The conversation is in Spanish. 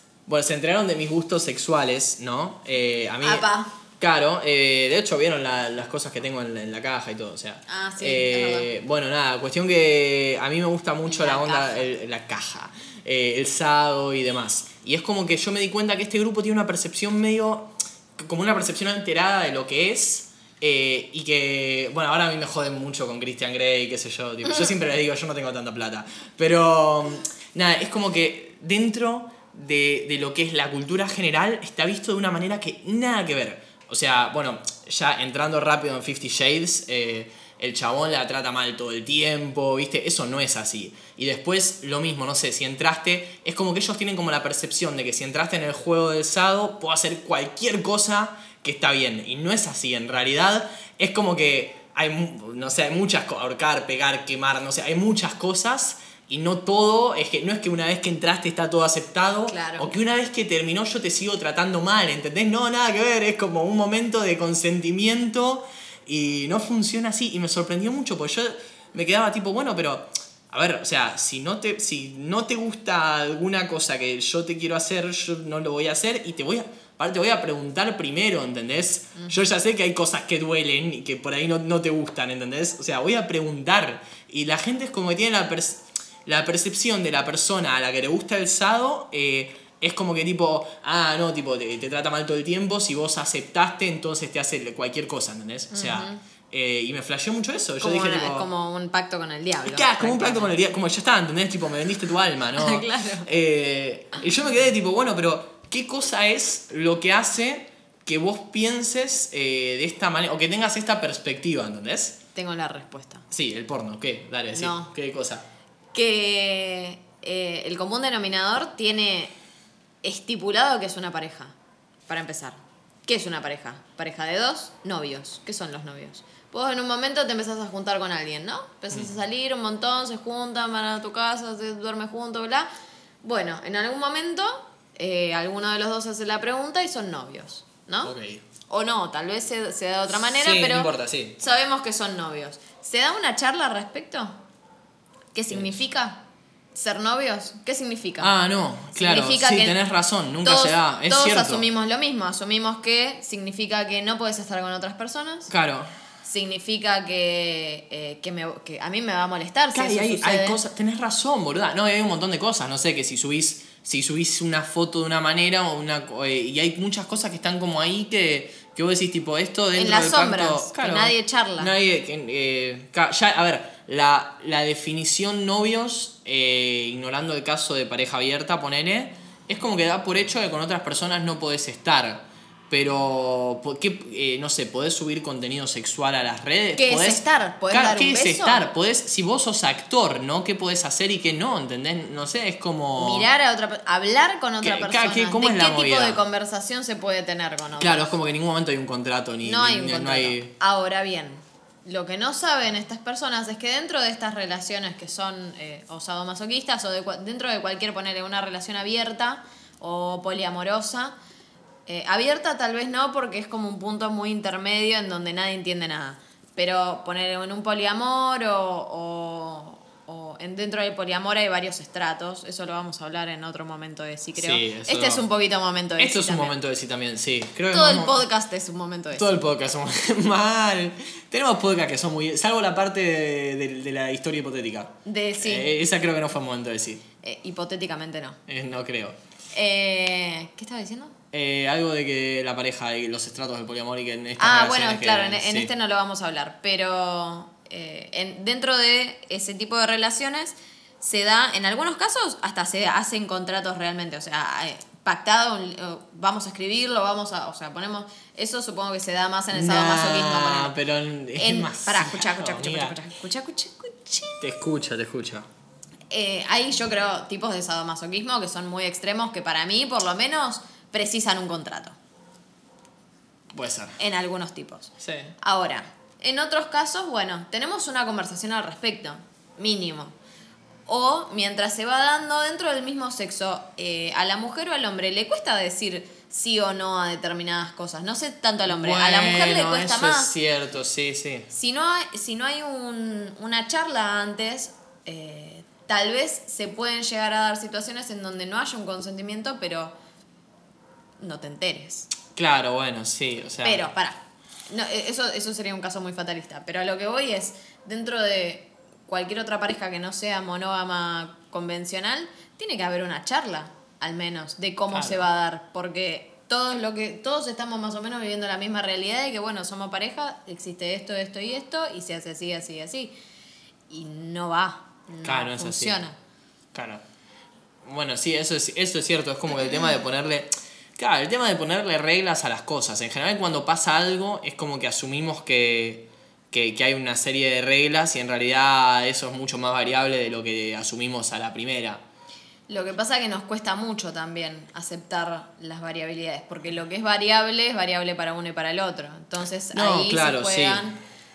bueno, se enteraron de mis gustos sexuales, ¿no? Eh, a mí. Apa. Claro, eh, de hecho vieron la- las cosas que tengo en, la- en la caja y todo, o sea. Ah, sí, eh, Bueno, nada, cuestión que a mí me gusta mucho La la, onda, caja. el- la caja, eh, el sado y demás. Y es como que yo me di cuenta que este grupo tiene una percepción medio. como una percepción alterada de lo que es. eh, y que, bueno, ahora a mí me joden mucho con Christian Grey, qué sé yo. tipo, yo siempre les digo, yo no tengo tanta plata. Pero, nada, es como que dentro de, de lo que es la cultura general está visto de una manera que nada que ver. O sea, bueno, ya entrando rápido en Fifty Shades, eh, el chabón la trata mal todo el tiempo, ¿viste? Eso no es así. Y después lo mismo, no sé, si entraste, es como que ellos tienen como la percepción de que si entraste en el juego del Sado, puedo hacer cualquier cosa que está bien. Y no es así, en realidad es como que hay, no sé, hay muchas cosas, ahorcar, pegar, quemar, no sé, hay muchas cosas. Y no todo, es que no es que una vez que entraste está todo aceptado, Claro. o que una vez que terminó yo te sigo tratando mal, ¿entendés? No, nada que ver, es como un momento de consentimiento y no funciona así. Y me sorprendió mucho, porque yo me quedaba tipo, bueno, pero, a ver, o sea, si no te, si no te gusta alguna cosa que yo te quiero hacer, yo no lo voy a hacer y te voy a... Aparte te voy a preguntar primero, ¿entendés? Yo ya sé que hay cosas que duelen y que por ahí no, no te gustan, ¿entendés? O sea, voy a preguntar. Y la gente es como que tiene la, perce- la percepción de la persona a la que le gusta el sado eh, es como que tipo, ah, no, tipo, te, te trata mal todo el tiempo, si vos aceptaste, entonces te hace cualquier cosa, ¿entendés? O sea, eh, y me flasheó mucho eso. Yo como, dije, una- tipo, como un pacto con el diablo. Claro, como un pacto con el día, como ya está, ¿entendés? Tipo, me vendiste tu alma, ¿no? Claro. Eh, y yo me quedé tipo, bueno, pero ¿qué cosa es lo que hace que vos pienses eh, de esta manera, o que tengas esta perspectiva, ¿entendés? Tengo la respuesta. Sí, el porno, ¿qué? Dale, sí. No. ¿Qué cosa? Que eh, el común denominador tiene estipulado que es una pareja. Para empezar. ¿Qué es una pareja? Pareja de dos, novios. ¿Qué son los novios? Vos en un momento te empezás a juntar con alguien, ¿no? Empezás Mm. a salir un montón, se juntan, van a tu casa, se duermen juntos, bla. Bueno, en algún momento eh, alguno de los dos hace la pregunta y son novios, ¿no? Ok. O no, tal vez se, se da de otra manera, Sí, no pero importa, sí. sabemos que son novios. ¿Se da una charla al respecto? ¿Qué significa ser novios? ¿Qué significa? Ah, no, claro. Significa sí, que tenés razón, nunca todos, se da. Es todos cierto. asumimos lo mismo. Asumimos que significa que no puedes estar con otras personas. Claro. Significa que, eh, que, me- que a mí me va a molestar si Claro, y eso hay, hay cosas, tenés razón, boluda. No, hay un montón de cosas. No sé, que si subís, si subís una foto de una manera o una. eh, y hay muchas cosas que están como ahí que, que vos decís, tipo, esto dentro las del pacto- sombras, que nadie charla. Nadie. eh, ya, a ver, la, la definición novios, eh, ignorando el caso de pareja abierta, ponele, es como que da por hecho que con otras personas no podés estar. Pero, ¿por qué, eh, no sé, podés subir contenido sexual a las redes? ¿Qué es ¿Podés- estar? ¿Podés dar un ¿Qué es beso? estar? Podés, si vos sos actor, ¿no? ¿Qué podés hacer y qué no? ¿Entendés? No sé, es como... Mirar a otra hablar con otra ¿Qué- persona. qué- cómo ¿De es la qué tipo movida? de conversación se puede tener con otra? Claro, es como que en ningún momento hay un contrato ni... No hay un ni- contrato. no hay- Ahora bien, lo que no saben estas personas es que dentro de estas relaciones que son eh, o sadomasoquistas o dentro de cualquier, ponerle una relación abierta o poliamorosa, eh, abierta tal vez no porque es como un punto muy intermedio en donde nadie entiende nada, pero poner en un poliamor o en dentro del poliamor hay varios estratos, eso lo vamos a hablar en otro momento de sí creo. Sí, este es un poquito momento de Esto sí es un momento de sí también, sí. Creo que Todo el vamos- podcast es un momento de Todo sí. el podcast somos mal. Tenemos podcasts que son muy... Salvo la parte de, de- de la historia hipotética. De sí. Eh, esa creo que no fue momento de sí. Eh, hipotéticamente no. Eh, no creo. ¿Qué estaba diciendo? Eh, algo de que la pareja y los estratos del poliamor y que en estas Ah, bueno, claro, en, en sí. este no lo vamos a hablar, pero eh, en- dentro de ese tipo de relaciones se da, en algunos casos, hasta se hacen contratos realmente, o sea, eh, pactado, eh, vamos a escribirlo, vamos a, o sea, ponemos, eso supongo que se da más en el sadomasoquismo. Nah, ponele. pero En, demasiado, pará, escucha, escucha, escucha, escucha, escucha, escucha. Te escucha, te escucha. Eh, hay, yo creo, tipos de sadomasoquismo que son muy extremos, que para mí, por lo menos, precisan un contrato, Puede ser. en algunos tipos. Sí. Ahora, en otros casos, bueno, tenemos una conversación al respecto, mínimo. O mientras se va dando dentro del mismo sexo, eh, a la mujer o al hombre le cuesta decir sí o no a determinadas cosas. No sé tanto al hombre, a la mujer le Bueno, cuesta eso más. es cierto, sí, sí. Si no hay, si no hay un- una charla antes, eh, tal vez se pueden llegar a dar situaciones en donde no haya un consentimiento, pero no te enteres. Claro, bueno, sí, o sea... Pero, para. No, eh, eso, eso sería un caso muy fatalista. Pero a lo que voy es, dentro de cualquier otra pareja que no sea monógama convencional, tiene que haber una charla, al menos, de cómo Claro. se va a dar. Porque todos lo que, todos estamos más o menos viviendo la misma realidad de que bueno, somos pareja, existe esto, esto y esto, y se hace así, así, así. Y no va. No Claro, funciona. Claro. Bueno, sí, eso es, eso es cierto. Es como que el tema de ponerle. Claro, el tema de ponerle reglas a las cosas. En general, cuando pasa algo, es como que asumimos que, que, que hay una serie de reglas y en realidad eso es mucho más variable de lo que asumimos a la primera. Lo que pasa es que nos cuesta mucho también aceptar las variabilidades, porque lo que es variable es variable para uno y para el otro. Entonces No, ahí claro, se sí. juegan